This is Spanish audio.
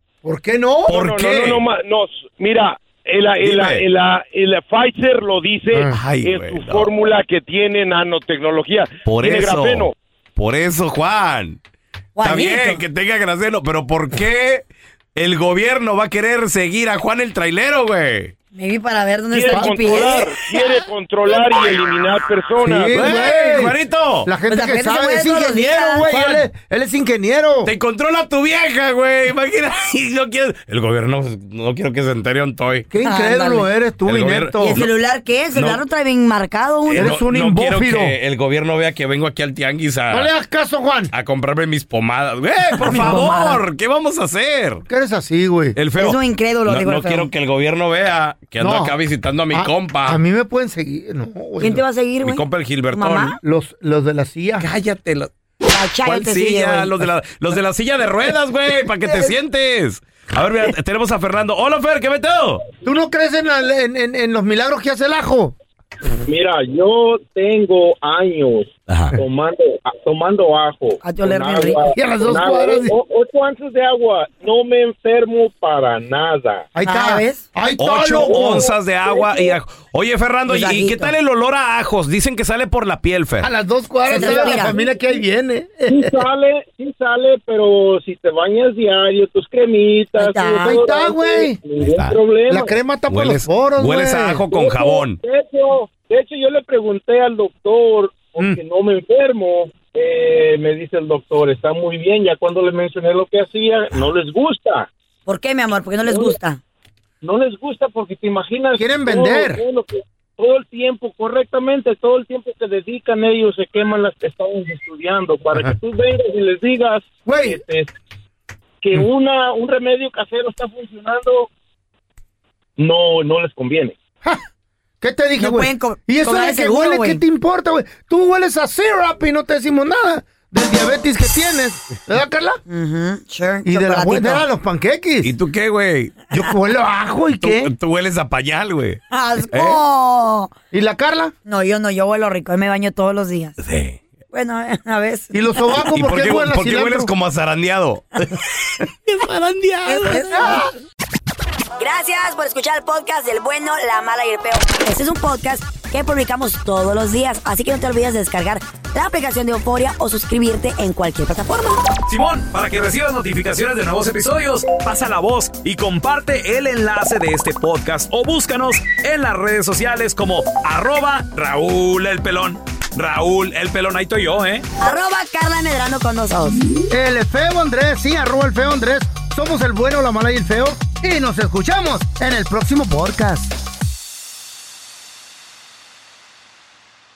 ¿Por qué no? ¿Por no, no, qué? No, no, ma- no, s- mira, el, el, Dime. el- el- el Pfizer lo dice, Ay, es güey, su no. fórmula que tiene nanotecnología. Por tiene eso. grafeno. Por eso, Juan. Está bien que tenga graceno, pero ¿por qué el gobierno va a querer seguir a Juan el trailero, güey? Me vi para ver dónde Quiere está el controlar, GPS. quiere controlar y eliminar personas. Sí, Güey, güey. Juanito. Pues La O Pues gente sea, que gente se sabe muere es todos los ingeniero, días. güey. Juan. Él, es- él es ingeniero. Te controla tu vieja, güey. Imagina. Y no quiero- el gobierno, no quiero que se entere un toy. Qué incrédulo eres tú, inepto. ¿Y el celular qué? El celular No. no, trae bien marcado uno. Eh, no, no quiero que el gobierno vea que vengo aquí al tianguis a, No le hagas caso, Juan. a comprarme mis pomadas. ¡Eh, por Mis favor! pomadas. ¿Qué vamos a hacer? ¿Qué eres así, güey? El feo. No, no quiero que el gobierno vea que ando No. acá visitando a mi Ah, compa. A mí me pueden seguir. No, güey. ¿Quién te va a seguir, mi güey? compa el Gilbertón. ¿Mamá? Los, los de la silla. Cállate. Los, La chayo ¿Cuál te sigue, silla? güey. Los de, la, los de la silla de ruedas, güey, para que te sientes. A ver, mira, tenemos a Fernando. Hola, Fer, ¿qué meteo? ¿Tú no crees en, la- en- en- en los milagros que hace el ajo? Mira, yo tengo años tomando a- tomando ajo. A Ah, yo le bien rico. Y a las dos cuadras. Ocho onzas de agua. No me enfermo para nada. Ahí está. Ah, ¿Ves? Ahí Ah, Ocho onzas de agua y ajo. Oye, Fernando, ¿y, y qué Cuidadito. tal el olor a ajos? Dicen que sale por la piel, Fer. A las dos cuadras Se de la respira. familia que ahí viene. Sí sale, sí sale, pero si te bañas diario, tus cremitas. tu Ahí está, desodorante, güey. Ningún problema. La crema tapa Hueles- los poros, güey. hueles a ajo con De hecho- jabón. De hecho, de hecho, yo le pregunté al Mm. doctor, porque no me enfermo, eh, me dice el doctor, está muy bien, ya cuando le mencioné lo que hacía, no les gusta. ¿Por qué, mi amor? ¿Por qué no les gusta? No les gusta porque te imaginas... Quieren todo- vender. Todo, lo que- todo el tiempo, correctamente, todo el tiempo que dedican ellos, se queman las que estamos estudiando, para que tú vengas y les digas que, te- Mm. que una, un remedio casero está funcionando, no, no les conviene. ¿Qué te dije, No güey? pueden co- y eso cobrar de el que seguro, huele, güey. ¿qué te importa, güey? Tú hueles a syrup y no te decimos nada del diabetes que tienes. ¿Verdad, Carla? Sure, Y de la chocolatito. buena a los panqueques. ¿Y tú qué, güey? Yo huelo a ajo y Tú- qué. Tú, hueles a payal, güey. ¡Asco! ¿Eh? ¿Y la Carla? No, yo no, yo huelo rico, yo me baño todos los días. Sí. Bueno, a veces. ¿Y los sobacos ¿Y por qué, por qué hueles como a zarandeado? Gracias por escuchar el podcast del bueno, la mala y el peo. Este es un podcast que publicamos todos los días. Así que no te olvides de descargar la aplicación de Euforia o suscribirte en cualquier plataforma. Simón, para que recibas notificaciones de nuevos episodios, pasa la voz y comparte el enlace de este podcast o búscanos en las redes sociales como arroba Raúl el Pelón. Raúl el Pelón, ahí estoy yo, ¿eh? Arroba Carla Medrano con nosotros. El feo Andrés, sí, arroba el feo Andrés. Somos el bueno, la mala y el feo. Y nos escuchamos en el próximo podcast.